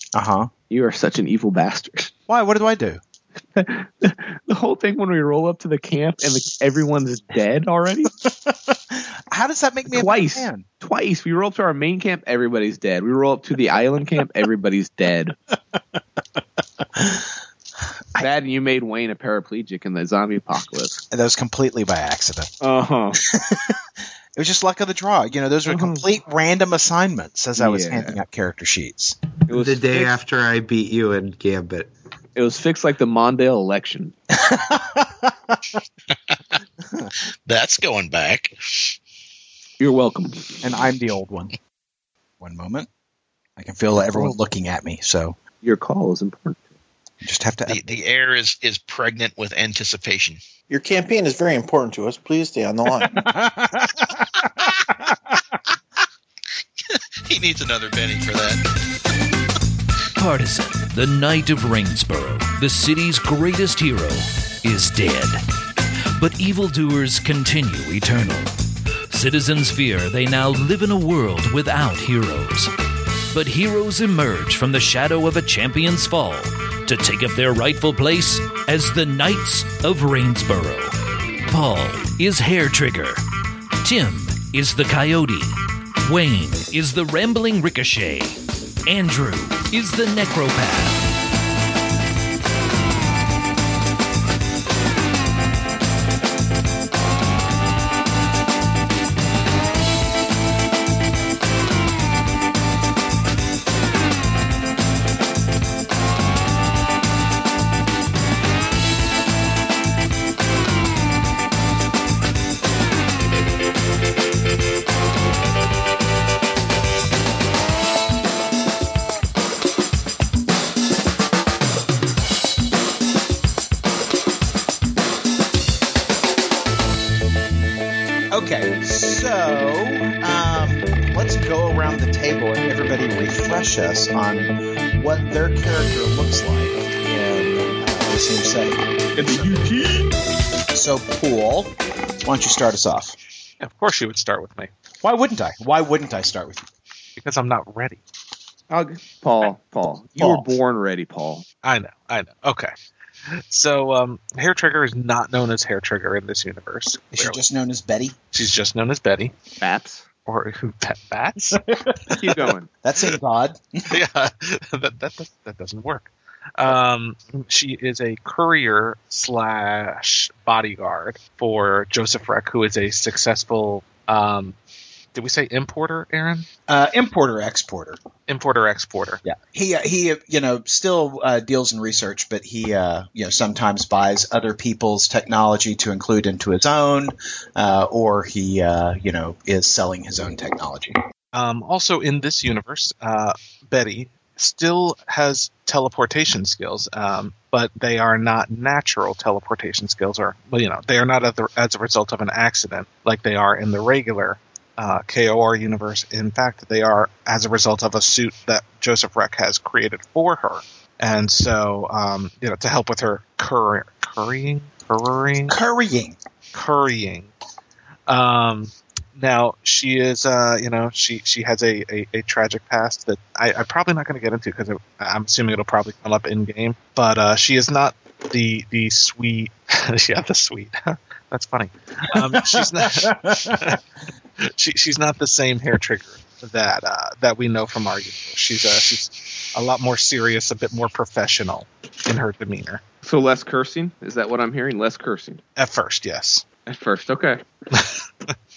Uh huh. You are such an evil bastard. Why? What do I do? the whole thing when we roll up to the camp and the, everyone's dead already. How does that make me Twice. a bad man? Twice we roll up to our main camp, everybody's dead. We roll up to the island camp, everybody's dead. Bad, you made Wayne a paraplegic in the zombie apocalypse. And that was completely by accident. Uh huh. It was just luck of the draw. You know, those were Mhm. complete random assignments as I was Yeah. handing out character sheets. It was the day fixed, after I beat you in Gambit. It was fixed like the Mondale election. That's going back. You're welcome. and I'm the old one. One moment. I can feel everyone looking at me, so Your call is important. I just have to. The, the air is, is pregnant with anticipation. Your campaign is very important to us. Please stay on the line. He needs another penny for that. Partisan, the Knight of Rainsborough, the city's greatest hero, is dead. But evildoers continue eternal. Citizens fear they now live in a world without heroes. But heroes emerge from the shadow of a champion's fall to take up their rightful place as the Knights of Rainsborough. Paul is Hair Trigger. Tim is the Coyote. Wayne is the Rambling Ricochet. Andrew is the Necropath. Okay, so um, let's go around the table and everybody refresh us on what their character looks like in uh, this new setting. So, Pool, why don't you start us off? Of course, you would start with me Why wouldn't I? Why wouldn't I start with you? because I'm not ready. Paul, Paul, you Paul. were born ready, Paul. I know, I know. Okay. So, um, Hair Trigger is not known as Hair Trigger in this universe. Is she clearly. just known as Betty? She's just known as Betty Baps. or Bat- Bats. Keep going. That seems odd. yeah, that, that, that, that doesn't work. Um, she is a courier slash bodyguard for Joseph Reck, who is a successful. Um, did we say importer, Aaron? Uh, importer exporter. Importer exporter. Yeah, he uh, he uh, you know still uh, deals in research, but he uh, you know sometimes buys other people's technology to include into his own, uh, or he uh, you know is selling his own technology. Um, also in this universe, uh, Betty still has teleportation skills, um, but they are not natural teleportation skills, or well, you know, they are not as a- as a result of an accident like they are in the regular uh, KOR universe. In fact, they are as a result of a suit that Joseph Reck has created for her, and so um, you know to help with her cur- currying, currying, Currying. currying. Um, now she is, uh, you know, she she has a, a, a tragic past that I, I'm probably not going to get into because I'm assuming it'll probably come up in game. But uh, she is not the the sweet, yeah, the sweet. That's funny. Um, she's not. she, she's not the same hair trigger that uh, that we know from our universe. She's uh, she's a lot more serious, a bit more professional in her demeanor. So less cursing? Is that what I'm hearing? Less cursing. At first, yes, At first, okay. and,